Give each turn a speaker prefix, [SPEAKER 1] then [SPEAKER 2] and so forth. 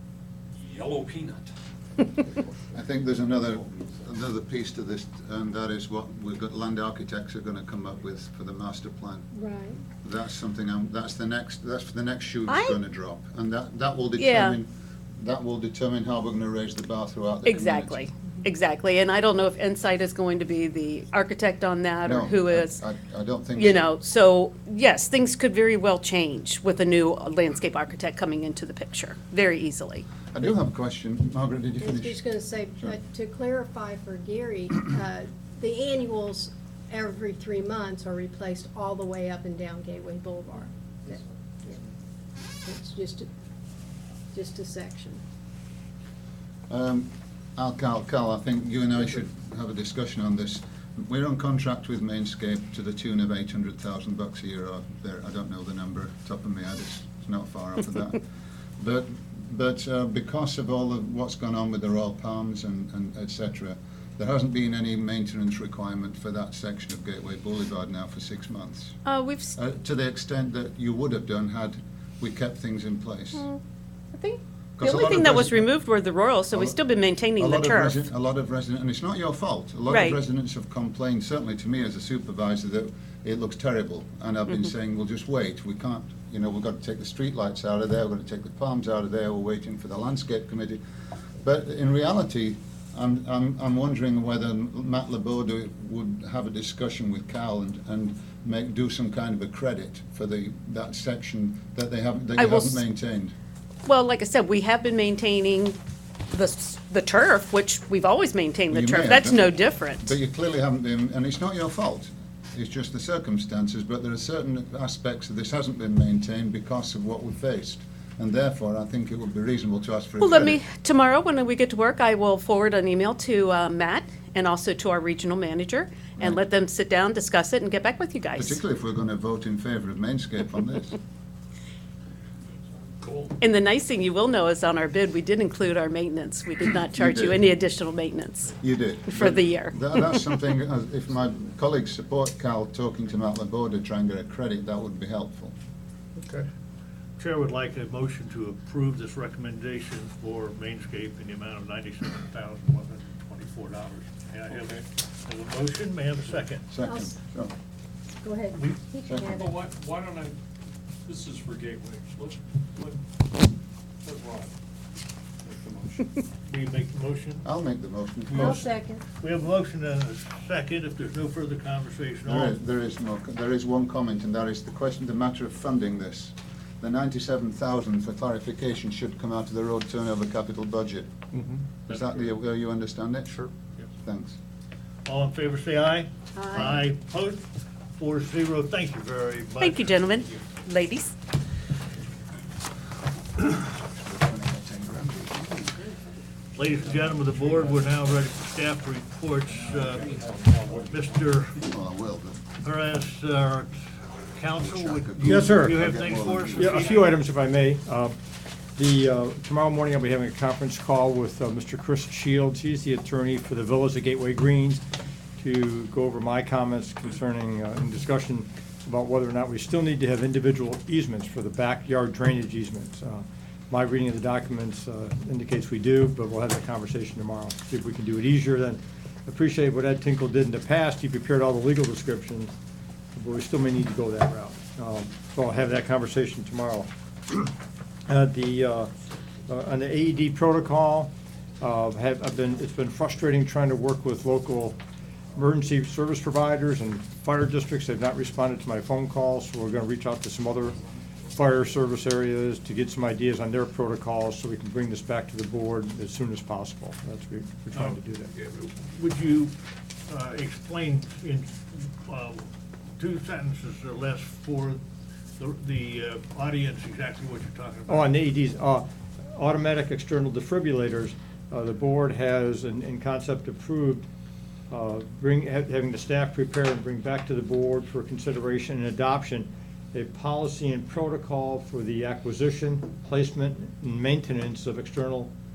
[SPEAKER 1] yellow peanut.
[SPEAKER 2] I think there's another, another piece to this, and that is what we've got, land architects are gonna come up with for the master plan.
[SPEAKER 3] Right.
[SPEAKER 2] That's something, I'm- that's the next, that's the next shoe
[SPEAKER 3] I-
[SPEAKER 2] that's gonna drop, and that, that will
[SPEAKER 3] Yeah.
[SPEAKER 2] determine, that will determine how we're gonna raise the bar throughout the community.
[SPEAKER 3] Exactly, exactly. And I don't know if Insight is going to be the architect on that or
[SPEAKER 2] No,
[SPEAKER 3] who
[SPEAKER 2] I-
[SPEAKER 3] is.
[SPEAKER 2] I, I don't think.
[SPEAKER 3] You
[SPEAKER 2] so.
[SPEAKER 3] know, so yes, things could very well change with a new landscape architect coming into the picture, very easily.
[SPEAKER 2] I do have a question, Margaret, did you
[SPEAKER 4] I was just
[SPEAKER 2] finish?
[SPEAKER 4] gonna say,
[SPEAKER 2] Sure.
[SPEAKER 4] uh, to clarify for Gary, uh, the annuals every three months are replaced all the way up and down Gateway Boulevard. Yeah. It's just, a- just a section.
[SPEAKER 2] Um, Al, Cal, Cal, I think you and I should have a discussion on this. We're on contract with Mainscape to the tune of eight hundred thousand bucks a year, or there, I don't know the number, top of my head, it's, it's not far off of that. But, but, uh, because of all of what's gone on with the Royal Palms and, and et cetera, there hasn't been any maintenance requirement for that section of Gateway Boulevard now for six months.
[SPEAKER 3] Uh, we've, s-
[SPEAKER 2] Uh, to the extent that you would have done had we kept things in place.
[SPEAKER 3] I think, the
[SPEAKER 2] 'Cause a
[SPEAKER 3] only
[SPEAKER 2] lot
[SPEAKER 3] thing
[SPEAKER 2] of
[SPEAKER 3] that was
[SPEAKER 2] resi-
[SPEAKER 3] removed were the Royals, so
[SPEAKER 2] a
[SPEAKER 3] we've
[SPEAKER 2] lo-
[SPEAKER 3] still been
[SPEAKER 2] a
[SPEAKER 3] maintaining the
[SPEAKER 2] lot of
[SPEAKER 3] turf.
[SPEAKER 2] resi- A lot of residents, and it's not your fault, a lot
[SPEAKER 3] Right.
[SPEAKER 2] of residents have complained, certainly to me as a supervisor, that it looks terrible. And I've
[SPEAKER 3] Mm-hmm.
[SPEAKER 2] been saying, well, just wait, we can't, you know, we've got to take the streetlights out of there, we're going to take the palms out of there, we're waiting for the landscape committee. But in reality, I'm, I'm, I'm wondering whether Matt Laborda would have a discussion with Cal and, and make, do some kind of a credit for the, that section that they haven't, that
[SPEAKER 3] I
[SPEAKER 2] you
[SPEAKER 3] will s-
[SPEAKER 2] haven't maintained.
[SPEAKER 3] Well, like I said, we have been maintaining the, s- the turf, which we've always maintained
[SPEAKER 2] Well,
[SPEAKER 3] the
[SPEAKER 2] you may
[SPEAKER 3] turf.
[SPEAKER 2] have,
[SPEAKER 3] That's
[SPEAKER 2] but-
[SPEAKER 3] no different.
[SPEAKER 2] But you clearly haven't been, and it's not your fault. It's just the circumstances, but there are certain aspects of this hasn't been maintained because of what we faced. And therefore, I think it would be reasonable to ask for a
[SPEAKER 3] Well, let me,
[SPEAKER 2] credit.
[SPEAKER 3] tomorrow, when we get to work, I will forward an email to uh, Matt and also to our regional manager
[SPEAKER 2] Mm-hmm.
[SPEAKER 3] and let them sit down, discuss it, and get back with you guys.
[SPEAKER 2] Particularly if we're going to vote in favour of Mainscape on this.
[SPEAKER 1] Cool.
[SPEAKER 3] And the nice thing you will know is on our bid, we did include our maintenance. We did not charge you
[SPEAKER 2] did.
[SPEAKER 3] any additional maintenance.
[SPEAKER 2] You did.
[SPEAKER 3] For
[SPEAKER 2] But
[SPEAKER 3] the year.
[SPEAKER 2] tha- That's something, uh, if my colleagues support Cal talking to Matt Laborde to try and get a credit, that would be helpful.
[SPEAKER 5] Okay. Chair would like a motion to approve this recommendation for Mainscape in the amount of ninety-seven thousand, one hundred and twenty-four dollars. May I have a, have a motion, may I have a second?
[SPEAKER 2] Second.
[SPEAKER 4] s-
[SPEAKER 2] So,
[SPEAKER 4] Go ahead.
[SPEAKER 5] We-
[SPEAKER 4] He can have
[SPEAKER 1] Well,
[SPEAKER 4] it.
[SPEAKER 1] why, why don't I, this is for Gateway, let, let, let Rod make the motion.
[SPEAKER 5] We make the motion?
[SPEAKER 2] I'll make the motion.
[SPEAKER 4] I'll second.
[SPEAKER 5] We have a motion and a second, if there's no further conversation,
[SPEAKER 2] There
[SPEAKER 5] all,
[SPEAKER 2] is, there is more, there is one comment, and that is the question, the matter of funding this. The ninety-seven thousand, for clarification, should come out of the road turnover capital budget. Is that the, uh, you understand it? Sure.
[SPEAKER 5] Yes.
[SPEAKER 2] Thanks.
[SPEAKER 5] all in favor, say aye.
[SPEAKER 4] Aye.
[SPEAKER 5] Aye, opposed, four zero, thank you very much.
[SPEAKER 3] Thank you, gentlemen, ladies.
[SPEAKER 5] Ladies and gentlemen of the board, we're now ready for staff reports. Uh, Mr.
[SPEAKER 2] Well, I will,
[SPEAKER 5] Perez, our counsel, uh, would you?
[SPEAKER 6] Yes, sir.
[SPEAKER 5] You have things for us?
[SPEAKER 6] Yeah, a few items, if I may. Uh, The, uh, tomorrow morning, I'll be having a conference call with uh, Mr. Chris Shields. He's the attorney for the Villas of Gateway Greens to go over my comments concerning, uh, and discussion about whether or not we still need to have individual easements for the backyard drainage easements. Uh, My reading of the documents uh, indicates we do, but we'll have that conversation tomorrow, see if we can do it easier then. Appreciate what Ed Tinkle did in the past. He prepared all the legal descriptions but we still may need to go that route. Um, So I'll have that conversation tomorrow. Uh, The, uh, uh, on the AED protocol, uh, have, I've been, it's been frustrating trying to work with local emergency service providers and fire districts. They've not responded to my phone calls, so we're gonna reach out to some other fire service areas to get some ideas on their protocols, so we can bring this back to the board as soon as possible. That's, what we're trying to do that.
[SPEAKER 5] Would you uh, explain in uh, two sentences or less for the- the uh, audience exactly what you're talking about?
[SPEAKER 6] Oh, on the AEDs, uh, automatic external defibrillators, uh, the board has, in, in concept approved, uh, bring, ha- having the staff prepare and bring back to the board for consideration and adoption, a policy and protocol for the acquisition, placement, and maintenance of external,